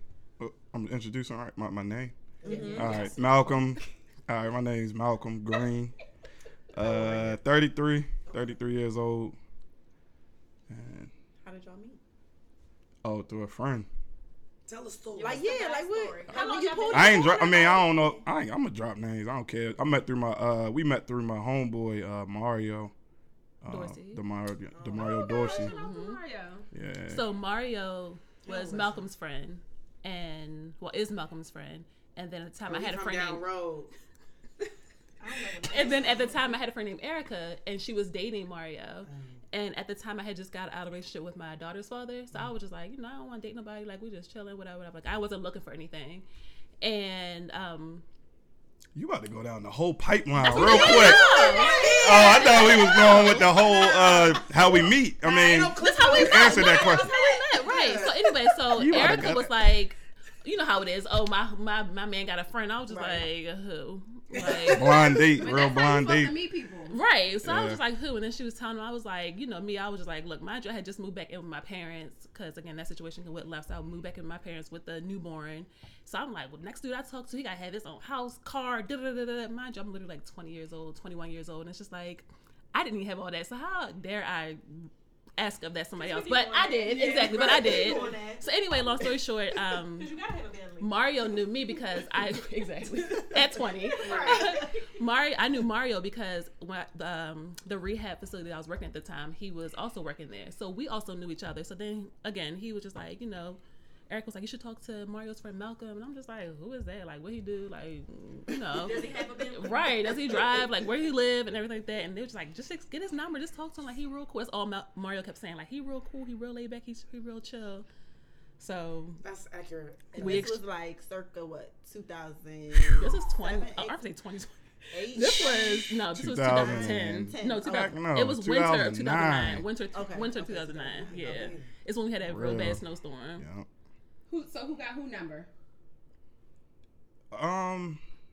uh, I'm introducing all right, my, my name. Mm-hmm. All right, Malcolm. All right, my name's Malcolm Green. Oh, Uh, 33, 33 years old. And, How did y'all meet? oh, through a friend. Tell us story. Like, yeah, like what? How long you pulled I ain't. Dro- I mean, I don't know. I ain't, I'm gonna drop names. I don't care. I met through my. uh We met through my homeboy uh Mario. Uh, Dorsey. Demario, Demario Dorsey. Mario. Yeah. so Mario was Malcolm's friend. And, well, is Malcolm's friend. And then at the time, I We had a from friend down named road. And then at the time, I had a friend named Erica, and she was dating Mario. And at the time, I had just got out of a relationship with my daughter's father, so I was just like, you know, I don't want to date nobody. Like we just chilling, whatever, whatever. Like I wasn't looking for anything. And um, You about to go down the whole pipeline real quick. Oh, I thought we was going with the whole uh how we meet. I mean, you answered that question. yeah, right. So anyway, so You oughta Erica got was it. like, you know how it is. Oh my my my man got a friend. I was just Right. like, who? Like. Blind date, But real that's how you blind supposed to date. meet people. Right, so I Yeah. was just like, who? And then she was telling me, I was like, you know, me, I was just like, look, mind you, I had just moved back in with my parents because again, that situation with left, so I moved back in with my parents with the newborn. So I'm like, well, next dude I talk to, he got to have his own house, car, da da da da. da. Mind you, I'm literally like 20 years old, 21 years old, and it's just like, I didn't even have all that. So how dare I ask of that somebody else? But I did, exactly. But I did. So anyway, long story short, um, You gotta have a family. Mario knew me because I exactly at twenty. Mario, I knew Mario because when I- um, the rehab facility I was working at the time, he was also working there, so we also knew each other. So then again, he was just like, you know, Eric was like, you should talk to Mario's friend Malcolm, and I'm just like, who is that? Like, what he do? Like, you know, Does he have a family? right? Does he drive? Like, where he live and everything like that? And they're just like, just ex- get his number, just talk to him. Like, he real cool. That's all Ma- Mario kept saying. Like, he real cool, he real laid back, he's he real chill. So That's accurate. And We this ex- was like circa what, 2000? This is 20. Seven, Oh, I eight. would say 2020. This was no. This was 2010. 2010. No, Okay. 2000. No, It was winter 2009. of 2009. Winter. Okay. Winter Okay, 2009. Yeah, Okay. it's when we had that real, Real. bad snowstorm. Yeah. Who? So who got who number? Um.